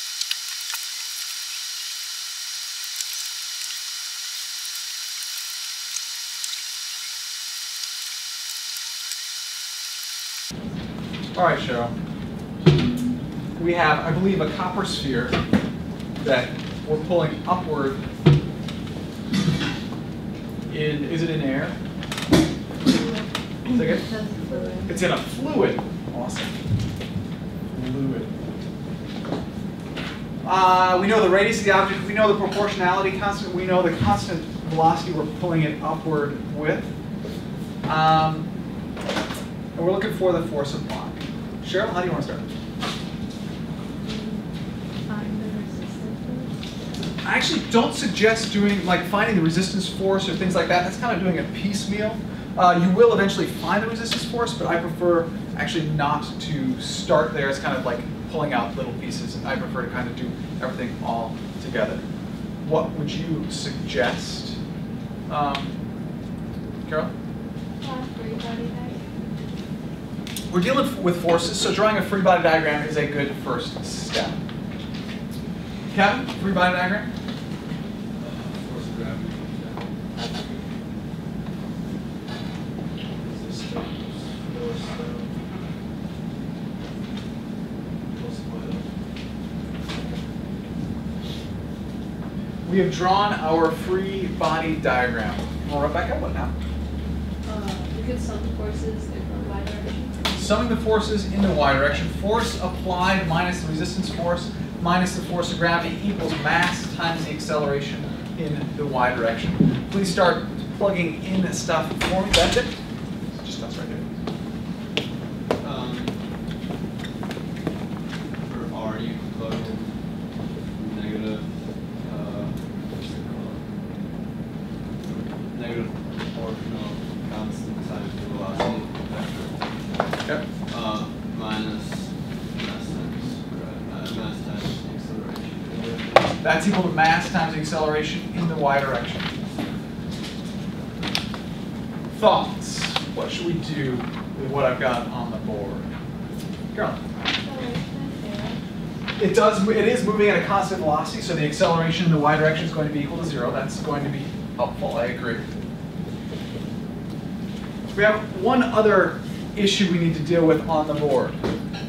All right, Cheryl. We have, I believe, a copper sphere that we're pulling upward in, is it in air? Is it? It's in a fluid. Awesome. Fluid. Uh, we know the radius of the object, we know the proportionality constant, we know the constant velocity we're pulling it upward with. Um, and we're looking for the force applied. Cheryl, how do you want to start? I actually don't suggest doing like finding the resistance force or things like that. That's kind of doing a piecemeal. Uh, you will eventually find the resistance force, but I prefer actually not to start there. It's kind of like pulling out little pieces, and I prefer to kind of do everything all together. What would you suggest, um, Carol? We're dealing with forces, so drawing a free body diagram is a good first step. Kevin, free body diagram? We have drawn our free body diagram. Rebecca, what now? Uh, we could sum the forces. Summing the forces in the y direction, force applied minus the resistance force minus the force of gravity equals mass times the acceleration in the y direction. Please start plugging in the stuff for me. That's it. Just that's right there. Um, for R, you can plug in negative, uh, what's it called? Negative proportional constant times the velocity vector. Yep. Uh, minus mass times, uh, mass times acceleration. That's equal to mass times the acceleration in the y direction. Thoughts? What should we do with what I've got on the board? Carolyn? It does, it is moving at a constant velocity, so the acceleration in the y direction is going to be equal to zero. That's going to be helpful, I agree. We have one other issue we need to deal with on the board.